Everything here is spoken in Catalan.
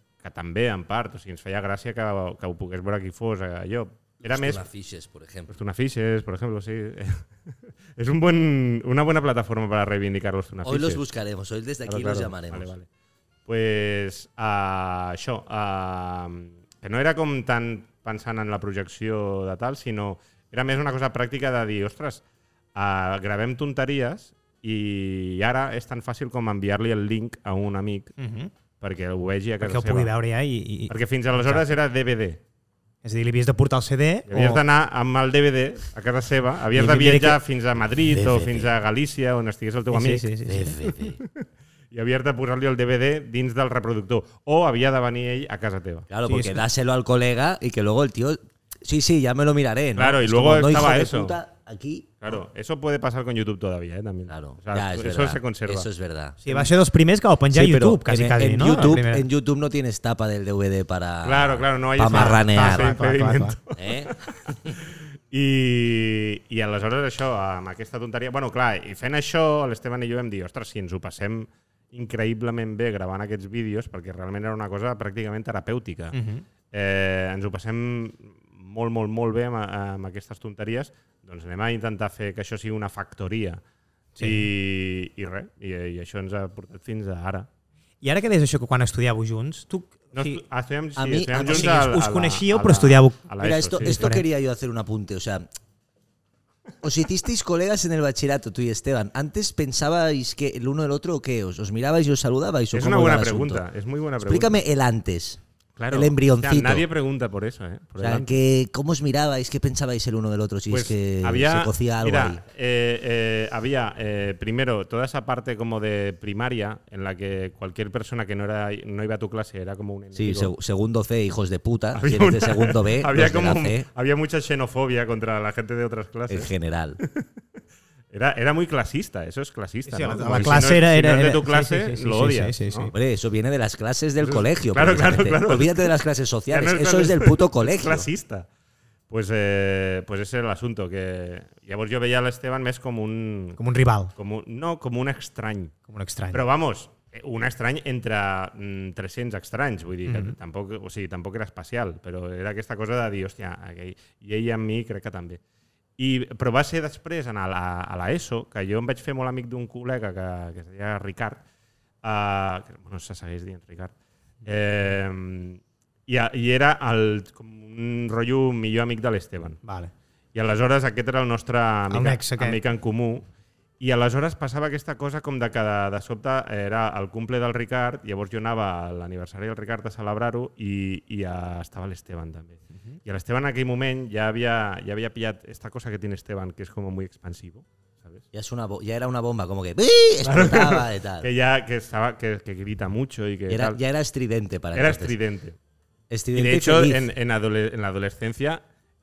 que també, en part, o sigui, ens feia gràcia que, que ho pogués veure qui fos, eh, allò. Era Los més... Tunafiches, por ejemplo. Los Tunafiches, por ejemplo, sí. es un buen, una buena plataforma para reivindicar los Tunafiches. Hoy los buscaremos, hoy desde aquí Claro, los claro. llamaremos. Vale, vale. Pues ah, això, ah, que no era com tant pensant en la projecció de tal, sinó era més una cosa pràctica de dir, ostres, ah, gravem tonteries i ara és tan fàcil com enviar-li el link a un amic Uh -huh. perquè ho vegi a Perquè casa ho pugui seva. veure ja i... i Perquè fins aleshores era DVD. és a dir, li havies de portar el CD I havies o... d'anar amb el DVD a casa seva, havies Oh. I de havia de viatjar fins a Madrid o DVD. fins a Galícia, on estigués el teu Sí, amic, sí, sí, sí. DVD. i havies de posar-li el DVD dins del reproductor, o havia de venir ell a casa teva. Claro, Sí, porque eso. dáselo al colega y que luego el tío. Sí, sí, ya me lo miraré. ¿no? Claro, y Es luego no, hijo estaba de eso. puta, aquí. Claro, eso puede pasar con YouTube todavía, ¿eh? También. Claro, O sea, ya, es eso verdad, se conserva. Eso es verdad. Sí, va ser dels primers que va penjar a Sí, pero YouTube, quasi, en, quasi, en no? La YouTube, primera. en YouTube no tienes tapa del DVD para, Claro, claro, no hay para esa- ese marranear. clar, clar, clar. impedimento. ¿eh? I, I aleshores això, amb aquesta tonteria... Bueno, clar, i fent això, l'Esteban i jo vam dir, ostres, si ens ho passem increïblement bé gravant aquests vídeos, perquè realment era una cosa pràcticament terapèutica. Uh Mhm. -huh. eh, ens ho passem molt, molt, molt bé amb, amb aquestes tonteries, doncs anem a intentar fer que això sigui una factoria. Sí. I, i res, i, i això ens ha portat fins a ara. I ara que deies això que quan estudiàveu junts, tu... No, ah. sí, sí. estudiem, sí, A mi- estudiem a mi- junts o sigui, a, us a la- coneixíeu, a però la- estudiàveu. a la Mira, ESO, esto, sí. esto diferente. quería yo hacer un apunte. O sea, os hicisteis colegas en el bachillerato, tú y Esteban. ¿Antes pensabais que el uno el otro o qué? ¿Os, os mirabais y os saludabais? ¿O Es cómo una era buena el asunto? pregunta, es muy buena pregunta. Explícame el antes. Claro. El embrioncito. O sea, nadie pregunta por eso, ¿eh? Por O el sea, antes. que, ¿cómo os mirabais? ¿Qué pensabais el uno del otro? Si es que se cocía algo mira, ahí. eh, eh, había eh, primero toda esa parte como de primaria en la que cualquier persona que no era no iba a tu clase era como un Sí, enemigo. seg- segundo C, hijos de puta. Había Si eres de una- segundo B, había los de la como C, había mucha xenofobia contra la gente de otras en clases. general. Era, era muy clasista, eso es clasista. Sí, ¿no? la- Como la si no clase es- si era- no era- es de era- tu sí, clase, sí, sí, lo sí, odias. sí, sí, ¿no? sí. Hombre, eso viene de las clases del colegio. claro, claro, precisamente. claro. Olvídate de las clases Ya sociales. no eso es del clase- puto Es colegio. clasista. Pues, eh, pues ese era el asunto. Que... pues Llavors jo veia l'Esteban més com un, Com un rival, com un... No, com un estrany. com un estrany. Però vamos, eh, un estrany entre mm, 300 estranys, vull dir, que tampoc, o sigui, tampoc era especial, però era aquesta cosa de dir, hòstia, aquell, i ell amb mi crec que també. I, però va ser després, en a la, a la ESO, que jo em vaig fer molt amic d'un col·lega que, que es deia Ricard, eh, que bueno, se segueix dient Ricard, eh, i, a- i era el, com un rotllo millor amic de l'Esteban. Vale. I aleshores aquest era el nostre amic, El nexe, aquest. amic en comú. I aleshores passava aquesta cosa com de que de, de sobte era el cumple del Ricard, llavors jo anava a l'aniversari del Ricard a celebrar-ho i, i a, estava l'Esteban també. Uh Mhm. -huh. I l'Esteban en aquell moment ja havia, ja havia pillat esta cosa que tiene Esteban, que és com muy expansivo, ¿sabes? Ya, es una bo- ya era una bomba, como que ¡bii! explotaba y tal. Que ya que, estaba, que, que grita mucho y que Era- tal. ya era estridente para era entonces. estridente. Y Estridente de hecho, feliz. en, en, adole- en la adolescencia,